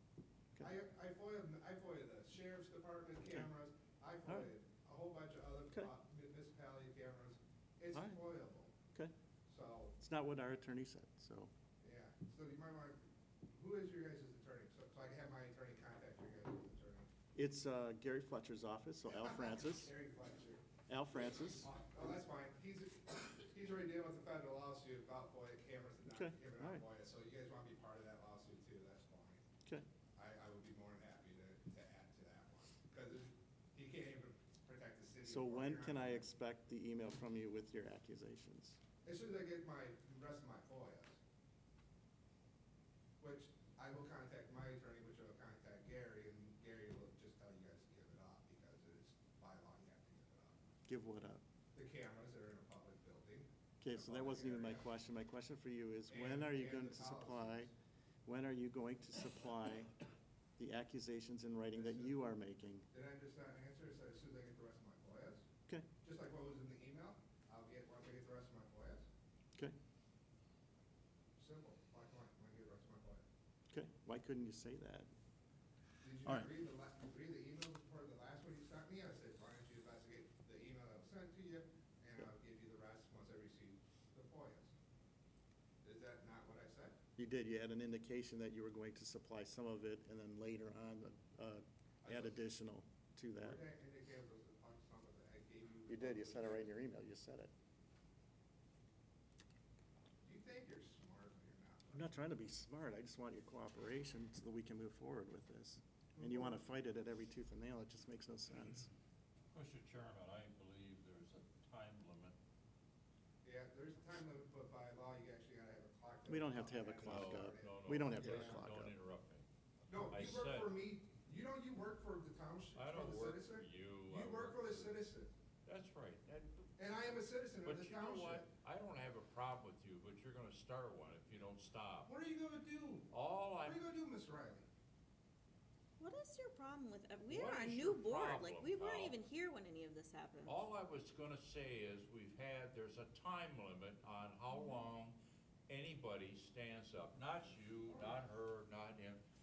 Okay. I, I FOIA, I FOIA the sheriff's department Okay. cameras, I right. FOIA a whole bunch of other Okay. uh, municipality cameras. It's All right. FOIAble, Okay, so, it's not what our attorney said, so. yeah, so you might want, who is your guys' attorney? So, so I can have my attorney contact your guys' attorney. It's uh, Gary Fletcher's office, so Al Francis, Terry Fletcher. Al Francis. Oh, oh, that's fine, he's, he's already dealing with the federal lawsuit about FOIA cameras and not Okay, giving all out right. FOIA, so you guys wanna be part of that lawsuit too, that's fine. Okay, I, I would be more than happy to, to add to that one, because he can't even protect the city. so if when you're can not- I expect the email from you with your accusations? As soon as I get my, the rest of my FOIAs, which I will contact my attorney, which will contact Gary, and Gary will just tell you guys to give it up, because it is by law, you have to give it up. Give what up? The cameras are in a public building. Okay, so that wasn't even my question. My question for you is, when and- are you and going the to supply, policies. when are you going to supply the accusations in writing that you are making? Did I just not answer, so as soon as I get the rest of my FOIAs? Okay, Just like what was in the email, I'll get, once I get the rest of my FOIAs, okay, simple, black and white, when I get the rest of my FOIAs. okay. Why couldn't you say that? Did you All right. read the last, read the email before the last one you sent me? I said, why don't you investigate the email that was sent to you, and I'll give you the rest once I receive the FOIAs. Is that not what I said? You did, you had an indication that you were going to supply some of it and then later on, uh, add additional to that. Where did I indicate was the punch some of that I gave you? You did, you said it right in your email, you said it. You think you're smart, but you're not. I'm not trying to be smart, I just want your cooperation so that we can move forward with this. And you want to fight it at every tooth and nail, it just makes no sense. Mr. Chairman, I believe there's a time limit. Yeah, there's a time limit, but by law, you actually gotta have a clock. We don't have to have a Yeah. Clock No, up. no, no, We don't have to have please clock up. Don't interrupt me. No, I you work said- for me, you know, you work for the township, I for don't the work for citizen. you. You I work for the citizen, That's right. That- and I am a citizen But of the you know township. what? I don't have a problem with you, but you're gonna start one if you don't stop. What are you gonna do? All What are I, you gonna do, Miss Riley? What is your problem with, ev- we What are a is new your board, problem, like, we weren't pal? even here when any of this happened. all I was gonna say is we've had, there's a time limit on how Mm-hmm. long anybody stands up. Not you, not her, not him,